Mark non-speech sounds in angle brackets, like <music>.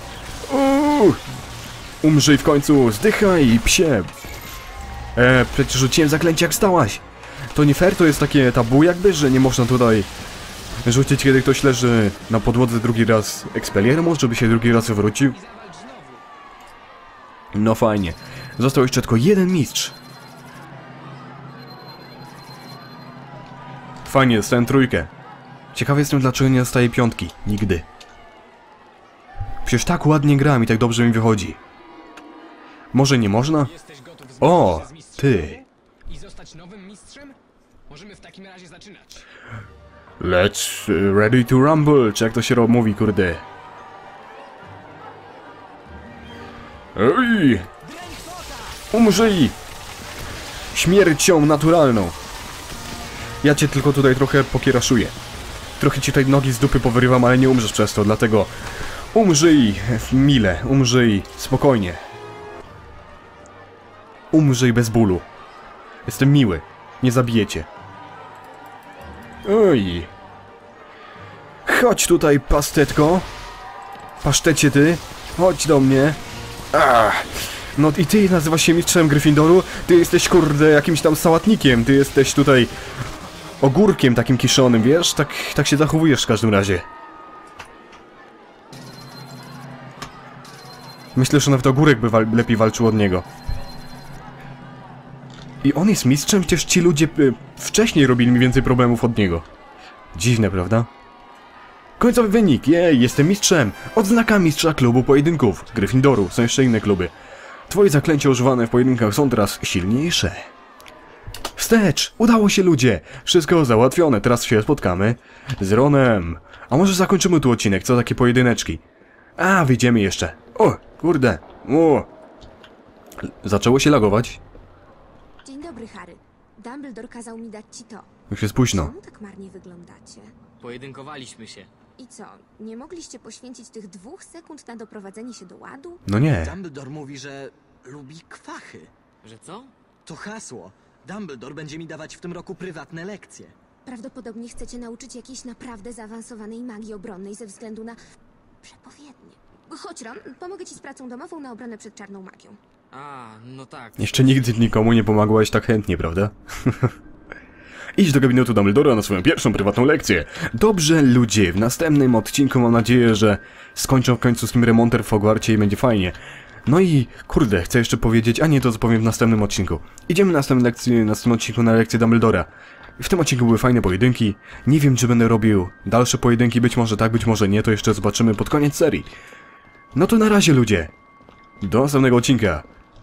Uuu! Umrzyj w końcu, zdychaj, psie! E, przecież rzuciłem zaklęcie jak stałaś! To nie fair, to jest takie tabu jakby, że nie można tutaj rzucić, kiedy ktoś leży na podłodze drugi raz Expelliarmus, żeby się drugi raz wrócił. No fajnie. Został jeszcze tylko jeden mistrz. Fajnie, dostałem trójkę. Ciekawy jestem, dlaczego nie dostaję piątki. Nigdy. Przecież tak ładnie gram i tak dobrze mi wychodzi. Może nie można? O, ty. I zostać nowym mistrzem? Możemy w takim razie zaczynać. Let's uh, ready to rumble, czy jak to się mówi, kurde. Ej! Umrzyj! Śmiercią naturalną. Ja cię tylko tutaj trochę pokieraszuję. Trochę ci tutaj nogi z dupy powyrywam, ale nie umrzesz przez to, dlatego... Umrzyj, mile, umrzyj, spokojnie. Umrzyj bez bólu. Jestem miły, nie zabijecie. Oj. Chodź tutaj, pastetko. Pasztecie ty. Chodź do mnie. Ach. No i ty nazywasz się mistrzem Gryffindoru? Ty jesteś kurde jakimś tam sałatnikiem. Ty jesteś tutaj ogórkiem takim kiszonym, wiesz? Tak, tak się zachowujesz w każdym razie. Myślę, że nawet ogórek by lepiej walczył od niego. I on jest mistrzem? Przecież ci ludzie y, wcześniej robili mi więcej problemów od niego. Dziwne, prawda? Końcowy wynik, jej, jestem mistrzem! Odznaka mistrza klubu pojedynków, Gryffindoru, są jeszcze inne kluby. Twoje zaklęcia używane w pojedynkach są teraz silniejsze. Wstecz! Udało się ludzie! Wszystko załatwione, teraz się spotkamy z Ronem. A może zakończymy tu odcinek, co takie pojedyneczki? A, wyjdziemy jeszcze. O, kurde. O. Zaczęło się lagować. Dzień dobry, Harry. Dumbledore kazał mi dać ci to. Już jest późno. Czemu tak marnie wyglądacie? Pojedynkowaliśmy się. I co, nie mogliście poświęcić tych dwóch sekund na doprowadzenie się do ładu? No nie. Dumbledore mówi, że lubi kwachy. Że co? To hasło. Dumbledore będzie mi dawać w tym roku prywatne lekcje. Prawdopodobnie chcecie nauczyć jakiejś naprawdę zaawansowanej magii obronnej ze względu na przepowiednie. Chodź, Ron, pomogę ci z pracą domową na obronę przed czarną magią. A, no tak. Jeszcze nigdy nikomu nie pomagałeś tak chętnie, prawda? <laughs> Idź do gabinetu Dumbledora na swoją pierwszą prywatną lekcję. Dobrze, ludzie, w następnym odcinku mam nadzieję, że skończą w końcu z tym remontem w Hogwarcie i będzie fajnie. No i kurde, chcę jeszcze powiedzieć, a nie to co powiem w następnym odcinku. Idziemy na następnym, lekcji, na następnym odcinku na lekcję Dumbledora. W tym odcinku były fajne pojedynki. Nie wiem, czy będę robił dalsze pojedynki, być może tak, być może nie, to jeszcze zobaczymy pod koniec serii. No to na razie, ludzie. Do następnego odcinka.